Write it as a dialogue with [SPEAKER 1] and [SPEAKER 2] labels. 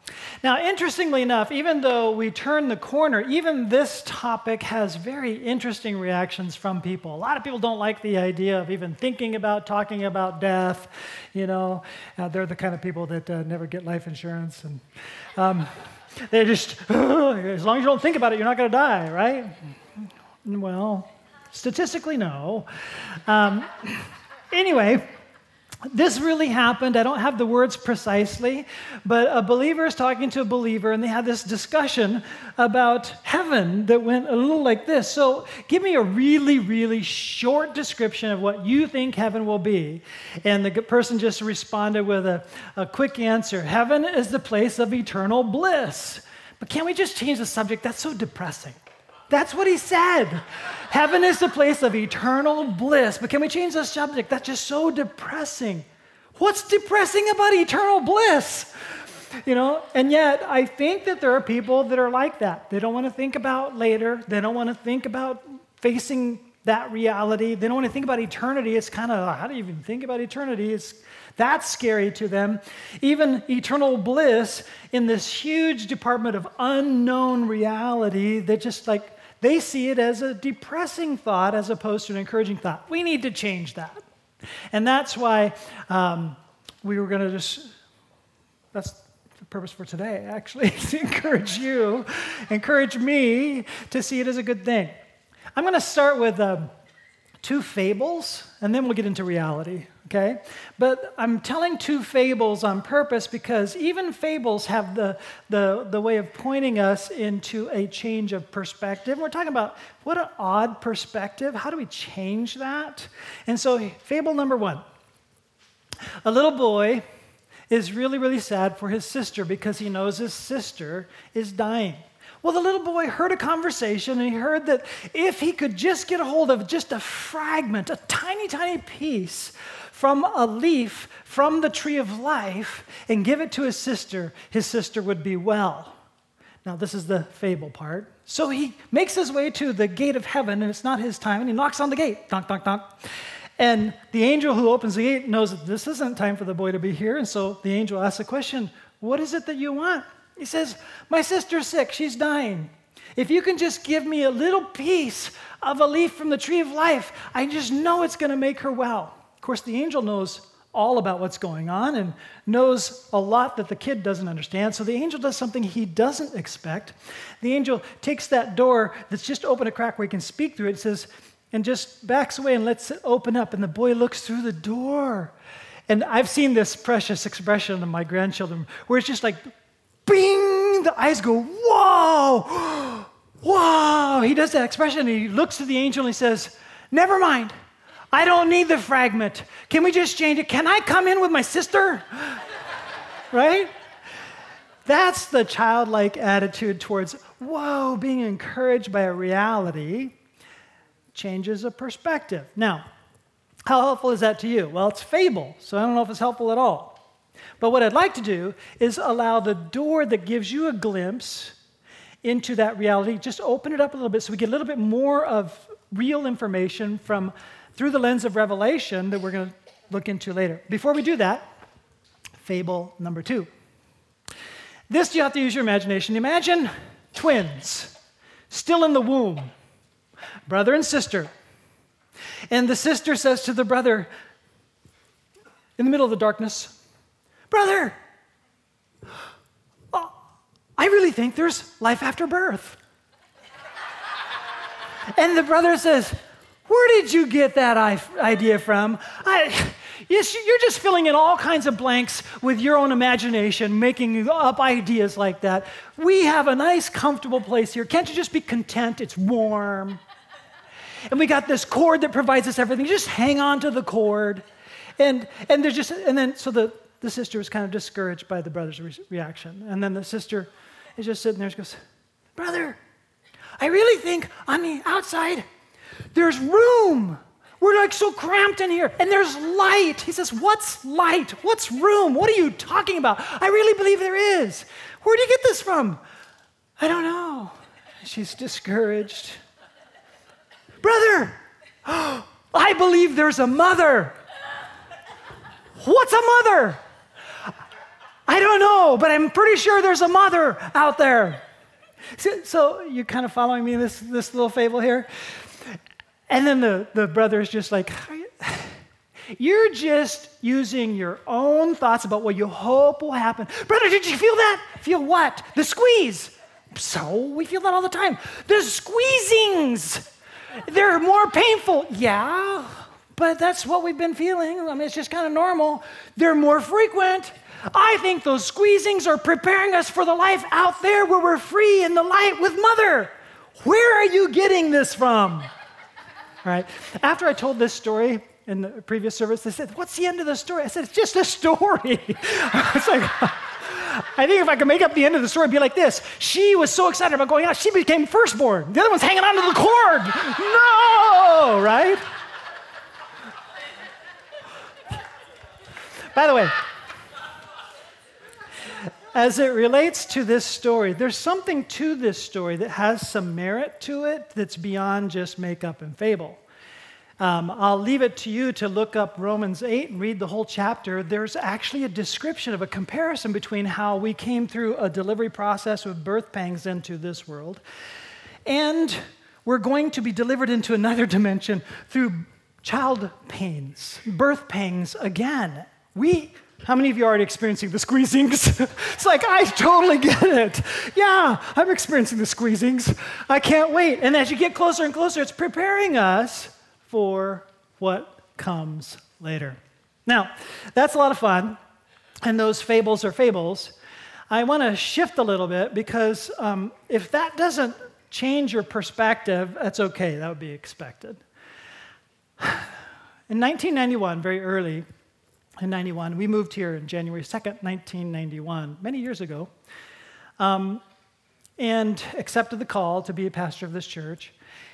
[SPEAKER 1] Now, interestingly enough, even though we turn the corner, even this topic has very interesting reactions from people. A lot of people don't like the idea of even thinking about talking about death. You know, uh, they're the kind of people that uh, never get life insurance, and um, they just, as long as you don't think about it, you're not going to die, right? Well, statistically, no. Um, anyway, this really happened. I don't have the words precisely, but a believer is talking to a believer, and they had this discussion about heaven that went a little like this. So, give me a really, really short description of what you think heaven will be. And the person just responded with a, a quick answer Heaven is the place of eternal bliss. But can't we just change the subject? That's so depressing. That's what he said. Heaven is the place of eternal bliss. But can we change the subject? That's just so depressing. What's depressing about eternal bliss? You know, and yet I think that there are people that are like that. They don't want to think about later, they don't want to think about facing that reality. They don't want to think about eternity. It's kind of, how do you even think about eternity? It's that's scary to them. Even eternal bliss in this huge department of unknown reality that just like they see it as a depressing thought as opposed to an encouraging thought. We need to change that. And that's why um, we were going to just, that's the purpose for today, actually, to encourage you, encourage me to see it as a good thing. I'm going to start with um, two fables, and then we'll get into reality okay? But I'm telling two fables on purpose because even fables have the, the, the way of pointing us into a change of perspective. We're talking about what an odd perspective. How do we change that? And so, fable number one a little boy is really, really sad for his sister because he knows his sister is dying. Well, the little boy heard a conversation and he heard that if he could just get a hold of just a fragment, a tiny, tiny piece from a leaf from the tree of life and give it to his sister, his sister would be well. Now, this is the fable part. So he makes his way to the gate of heaven, and it's not his time, and he knocks on the gate. Knock, knock, knock. And the angel who opens the gate knows that this isn't time for the boy to be here, and so the angel asks a question What is it that you want? He says, My sister's sick, she's dying. If you can just give me a little piece of a leaf from the tree of life, I just know it's going to make her well course, the angel knows all about what's going on and knows a lot that the kid doesn't understand. So the angel does something he doesn't expect. The angel takes that door that's just open a crack where he can speak through it, says, and just backs away and lets it open up. And the boy looks through the door. And I've seen this precious expression of my grandchildren where it's just like, bing, the eyes go, whoa, whoa. He does that expression and he looks to the angel and he says, never mind. I don't need the fragment. Can we just change it? Can I come in with my sister? right? That's the childlike attitude towards, whoa, being encouraged by a reality changes a perspective. Now, how helpful is that to you? Well, it's fable, so I don't know if it's helpful at all. But what I'd like to do is allow the door that gives you a glimpse into that reality, just open it up a little bit so we get a little bit more of real information from through the lens of Revelation that we're going to look into later. Before we do that, fable number two. This you have to use your imagination. Imagine twins still in the womb, brother and sister. And the sister says to the brother in the middle of the darkness, Brother, oh, I really think there's life after birth. and the brother says, where did you get that idea from? I, yes, you're just filling in all kinds of blanks with your own imagination, making up ideas like that. We have a nice, comfortable place here. Can't you just be content? It's warm. And we got this cord that provides us everything. Just hang on to the cord. And, and there's just, and then, so the, the sister was kind of discouraged by the brother's re- reaction. And then the sister is just sitting there and goes, Brother, I really think on the outside there's room. We're like so cramped in here, and there's light. He says, What's light? What's room? What are you talking about? I really believe there is. Where do you get this from? I don't know. She's discouraged. Brother, I believe there's a mother. What's a mother? I don't know, but I'm pretty sure there's a mother out there. So, so you're kind of following me in this, this little fable here? And then the, the brother is just like, You're just using your own thoughts about what you hope will happen. Brother, did you feel that? Feel what? The squeeze. So we feel that all the time. The squeezings. They're more painful. Yeah, but that's what we've been feeling. I mean, it's just kind of normal. They're more frequent. I think those squeezings are preparing us for the life out there where we're free in the light with Mother. Where are you getting this from? All right. After I told this story in the previous service, they said, What's the end of the story? I said, It's just a story. it's like, I think if I could make up the end of the story, it'd be like this. She was so excited about going out, she became firstborn. The other one's hanging onto the cord. No, right? By the way, as it relates to this story, there's something to this story that has some merit to it that's beyond just makeup and fable. Um, I'll leave it to you to look up Romans 8 and read the whole chapter. There's actually a description of a comparison between how we came through a delivery process with birth pangs into this world, and we're going to be delivered into another dimension through child pains, birth pangs again. We how many of you are already experiencing the squeezings? it's like, I totally get it. Yeah, I'm experiencing the squeezings. I can't wait. And as you get closer and closer, it's preparing us for what comes later. Now, that's a lot of fun, and those fables are fables. I want to shift a little bit because um, if that doesn't change your perspective, that's okay. That would be expected. In 1991, very early, in 91. We moved here in January 2nd, 1991, many years ago, um, and accepted the call to be a pastor of this church.